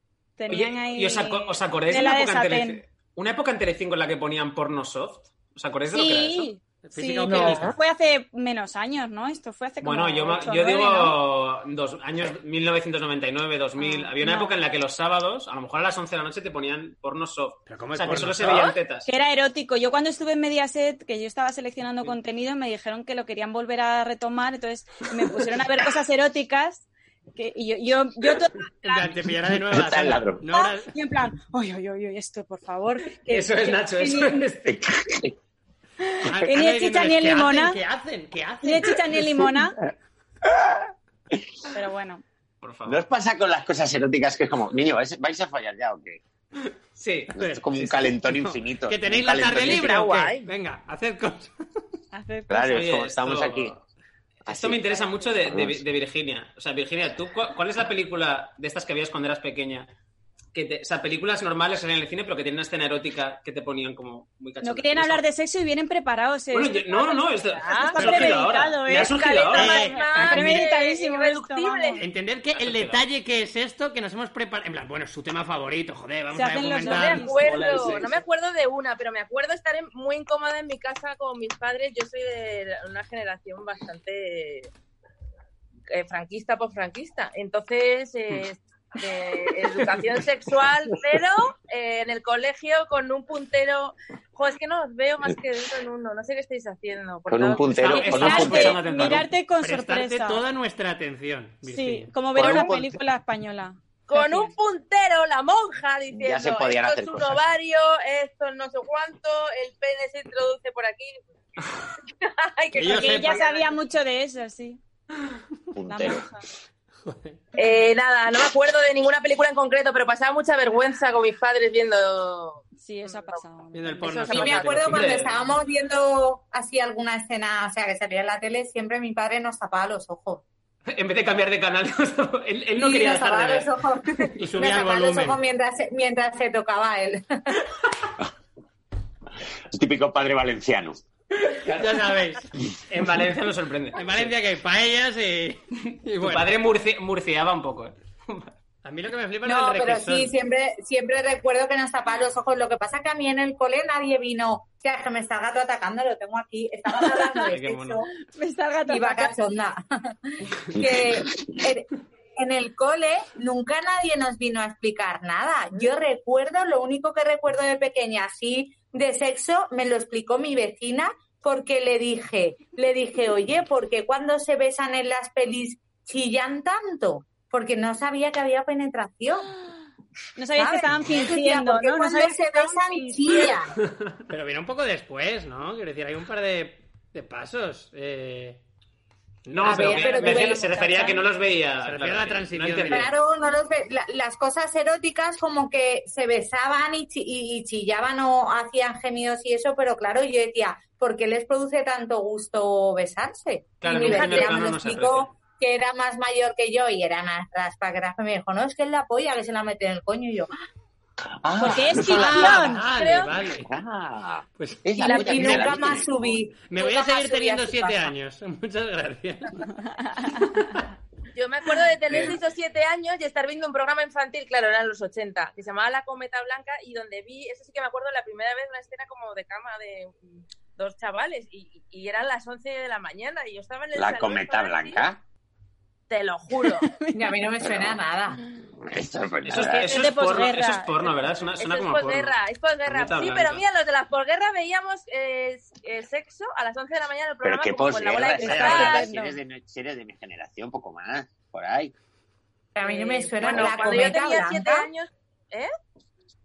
Tenían Oye, ahí ¿y os, aco- os acordáis de tela una época, en satén. Tele- una época en Telecinco en la que ponían porno soft? ¿Os acordáis de lo que era eso? Sí, sí, Física o pero química. esto fue hace menos años, ¿no? Esto fue hace como Bueno, yo, ma- ocho o yo nueve, digo ¿no? dos años 1999, 2000. Ah, Había una no. época en la que los sábados, a lo mejor a las 11 de la noche, te ponían porno soft. Pero ¿cómo O es sea, que porno solo se soft? veían tetas. que era erótico. Yo cuando estuve en Mediaset, que yo estaba seleccionando Sí. contenido, me dijeron que lo querían volver a retomar, entonces me pusieron a ver cosas eróticas. Que, y yo, yo, yo to- En plan, Te pillará de nuevo. Está el ladrón. No habrá- y en plan, oye, oye, oye, esto, por favor. que- Eso es, que- Nacho, que eso ni- es. Ah, Que ni ah, chicha ni ¿qué el hacen? limona. ¿Qué hacen? ¿Qué hacen? Ni de chicha ni de limona. Pero bueno. Por ¿No os favor. pasa con las cosas eróticas que es como, niño, ¿vais, vais a fallar ya o qué? Sí. Es como Sí, un sí. calentón No, infinito. Que un tenéis la tarde calentón libre. infinito. ¿o qué? guay. Venga, haced cosas. hacer Claro, es Oye, como estamos esto- aquí. Esto Así. me interesa mucho de, de- Vamos. de Virginia. O sea, Virginia, ¿tú cu- cuál es la película de estas que veías cuando eras pequeña que te- o sea, películas normales que salen en el cine, pero que tienen una escena erótica que te ponían como muy cachonda. No quieren hablar de sexo y vienen preparados. eh. Bueno, yo- no, no, no, esto- Ah, me ha surgido ahora. premeditado, Me ha eh, surgido ahora. caleta, Eh, madre, está premeditadísimo esto, irreductible. vamos. Entender que el detalle que es esto que nos hemos preparado. En plan, bueno, es su tema favorito, joder, vamos Se a hacen los No me documentar. dos acuerdo, no me acuerdo de una, pero me acuerdo estar en- muy incómoda en mi casa con mis padres. Yo soy de la- una generación bastante eh, franquista por franquista. Entonces, eh, de educación sexual, pero eh, en el colegio con un puntero. Jo, es que no os veo más que de uno en uno. No sé qué estáis haciendo. por Con un favor. puntero, Está- con un está- puntero. está- Mirarte, mirarte con Prestarte sorpresa. toda nuestra atención. Virginia. Sí, como ver Con una un- película española. Con un puntero, la monja diciendo, Ya se podían esto hacer es un cosas". ovario, esto es no sé cuánto, el pene se introduce por aquí. Ay, qué Que yo coño. Porque sepa. ella sabía mucho de eso, sí. La Puntero. monja. Eh, nada, no me acuerdo de ninguna película en concreto, pero pasaba mucha vergüenza con mis padres viendo... Sí, eso ha pasado. Viendo el Eso porno. es- A mí me solo acuerdo cuando Hombre. estábamos viendo así alguna escena, o sea, que salía en la tele, siempre mi padre nos tapaba los ojos. En vez de cambiar de canal, él, él no Sí, quería nos estar tapaba de los ver. ojos. Y subía Nos el tapaba los volumen. ojos mientras, se- mientras se tocaba él. Típico padre valenciano. Ya sabéis. En Valencia nos sorprende. En Valencia que hay paellas y. y Tu bueno. padre murci- murciaba un poco. ¿eh? A mí lo que me flipa No, es el pero requesón. sí, siempre, siempre recuerdo que nos tapaba los ojos. Lo que pasa que a mí en el cole nadie vino. O sea, que me está el gato atacando, lo tengo aquí. Estamos hablando de Ay, qué mono. sexo Me está el gato y va atacando. cachonda. que en, en el cole nunca nadie nos vino a explicar nada. Yo recuerdo, lo único que recuerdo de pequeña, así de sexo, me lo explicó mi vecina porque le dije, le dije, oye, ¿por qué cuando se besan en las pelis chillan tanto? Porque no sabía que había penetración. No sabías que ¿sabes? estaban Decía, fingiendo, "¿Por qué ¿no? No cuando sabías se que estaban besan fingiendo. chillan. Pero viene un poco después, ¿no? Quiero decir, hay un par de, de pasos. Eh, No, A pero, ver, que- pero me tú refiero- ves- se refería a que no los veía. Se refiere a la claro, transición no entendía. de- Claro, no los ve- la- las cosas eróticas como que se besaban y, chi- y- y chillaban o hacían gemidos y eso, pero claro, yo decía, ¿por qué les produce tanto gusto besarse? Claro, y mi en un primer vecina me plano lo no se explicó que era más mayor que yo y era más raspa que raspa, y me dijo, no, es que es la polla que se la mete en el coño y yo. Ah, Porque es no son las ficción. llamas. vale, creo- vale. Ah, Pues es la y, polla, y mira, nunca la más tiene. subí. me voy a nunca más seguir subí teniendo su siete casa. años. Muchas gracias. Yo me acuerdo de tener 10 o 7 años y estar viendo un programa infantil, claro, eran los 80, que se llamaba La Cometa Blanca y donde vi, eso sí que me acuerdo la primera vez, una escena como de cama de mm, dos chavales y, y- y eran las 11 de la mañana y yo estaba en el La salón, cometa estaba así, blanca. Te lo juro. Y a mí no me suena Pero- a nada. Eso Esto es es, verdad. eso Es de es porno, posguerra. eso es porno, ¿verdad? Suena, Eso suena es como porno. posguerra, es posguerra. Cometa Sí, blanca. pero mira, los de las posguerras veíamos eh, eh, sexo a las 11 de la mañana en el Pero programa qué como con la bola posguerra. de Si cristal. eres, de, si eres de mi generación, poco más. Por ahí. A mí no me Eh, suena bueno, la cuando yo cometa tenía 7 blanca. años,